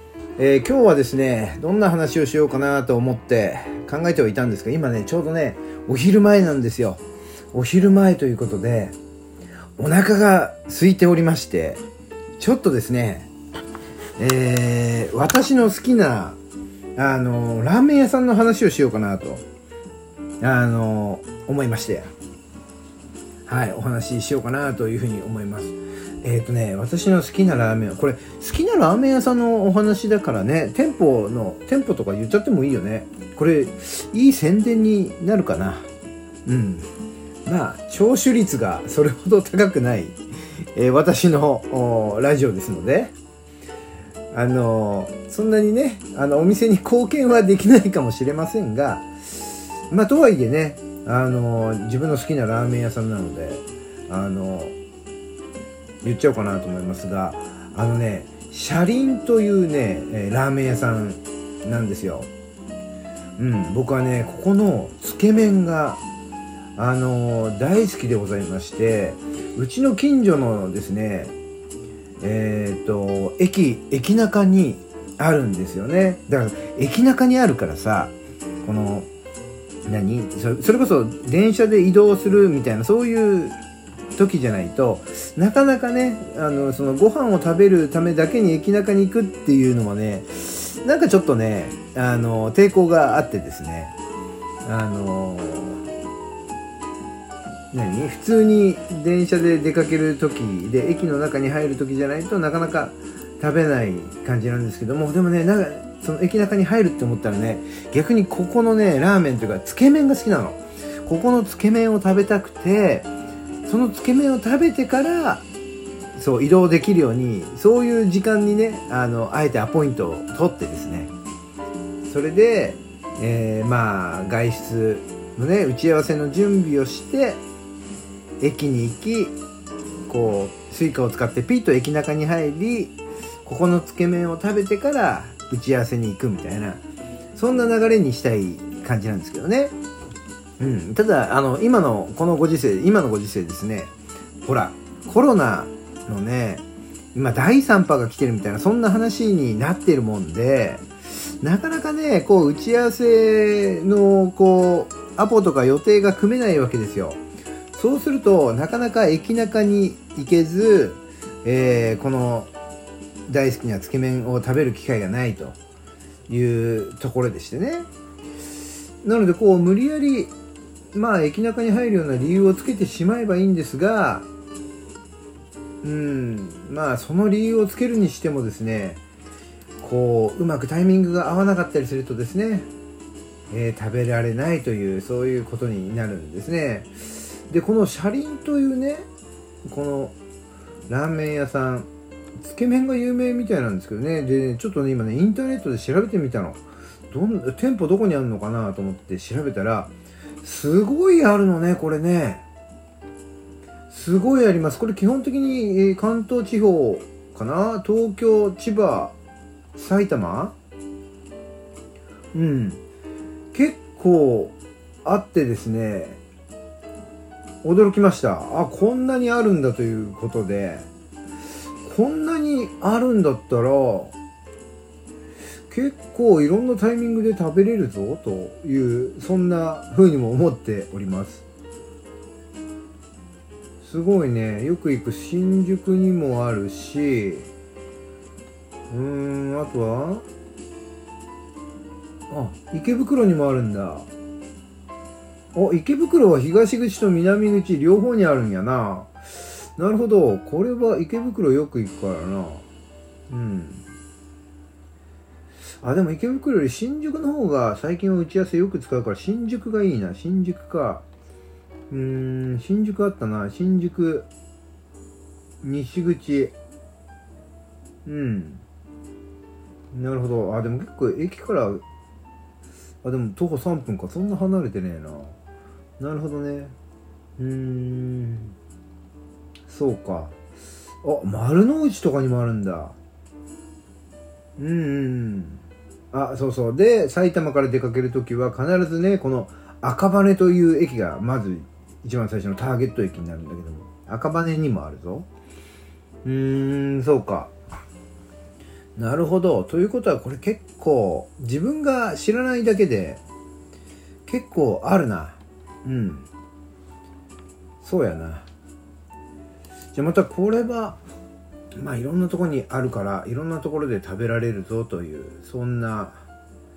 えー今日はですね、どんな話をしようかなと思って考えてはいたんですが、今ね、ちょうどね、お昼前なんですよ。お昼前ということで、お腹が空いておりまして、ちょっとですね、えー私の好きな、あの、ラーメン屋さんの話をしようかなと、あの、思いまして。はい、お話ししようかなというふうに思います。えっ、とね、私の好きなラーメン、これ、好きなラーメン屋さんのお話だからね、店舗の、店舗とか言っちゃってもいいよね。これ、いい宣伝になるかな。うん。まあ、聴取率がそれほど高くない、えー私のラジオですので、あのそんなにね、あの、お店に貢献はできないかもしれませんが、まあ、とはいえね、あの自分の好きなラーメン屋さんなので、あの言っちゃおうかなと思いますが、あのね、車輪というね、ラーメン屋さんなんですよ。うん、僕はね、ここのつけ麺が、あの大好きでございまして、うちの近所のですね、えっ、と、駅、駅中にあるんですよね。だから、駅中にあるからさ、この、何？それこそ電車で移動するみたいな、そういう時じゃないと、なかなかね、あの、そのご飯を食べるためだけに駅中に行くっていうのはね、なんかちょっとね、あの、抵抗があってですね、あの、何？普通に電車で出かける時で駅の中に入る時じゃないとなかなか食べない感じなんですけどもでもねなんかその駅中に入るって思ったらね逆にここのねラーメンというかつけ麺が好きなの。ここのつけ麺を食べたくてそのつけ麺を食べてからそう移動できるようにそういう時間にねあのあえてアポイントを取ってですね。それで、えーまあ外出のね打ち合わせの準備をして駅に行きこうスイカを使ってピッと駅中に入りここのつけ麺を食べてから打ち合わせに行くみたいな。そんな流れにしたい感じなんですけどね。うん。ただあの今のこのご時世今のご時世ですね。ほらコロナのね今第3波が来てるみたいなそんな話になってるもんでなかなかねこう打ち合わせのこうアポとか予定が組めないわけですよ。そうするとなかなか駅中に行けず、えーこの大好きなつけ麺を食べる機会がないというところでしてね。なのでこう無理やりまあ駅中に入るような理由をつけてしまえばいいんですがうんまあその理由をつけるにしてもですねこううまくタイミングが合わなかったりするとですね、えー食べられないというそういうことになるんですね。でこの車輪というねこのラーメン屋さんつけ麺が有名みたいなんですけどね。でちょっとね今ねインターネットで調べてみたの。どん店舗どこにあるのかなと思って調べたらすごいあるのねこれね。すごいあります。これ基本的に、え関東地方かな？東京千葉埼玉？うん。結構あってですね驚きました。あこんなにあるんだということで。こんなにあるんだったら結構いろんなタイミングで食べれるぞというそんな風にも思っております。すごいね。よく行く新宿にもあるしうーんあとはあ池袋にもあるんだ。お池袋は東口と南口両方にあるんやな。なるほど。これは池袋よく行くからな。うん。あでも池袋より新宿の方が最近は打ち合わせよく使うから新宿がいいな。新宿か。うーん新宿あったな。新宿西口。うん。なるほど。あでも結構駅からあでも徒歩3分か。そんな離れてねえな。なるほどね。うーん。そうかあ丸の内とかにもあるんだうんうんあそうそうで埼玉から出かける時は必ずねこの赤羽という駅がまず一番最初のターゲット駅になるんだけども赤羽にもあるぞ。うーん、そうか。なるほど。ということはこれ結構自分が知らないだけで結構あるな。うん。そうやな。じゃあまたこれはまあいろんなところにあるからいろんなところで食べられるぞというそんな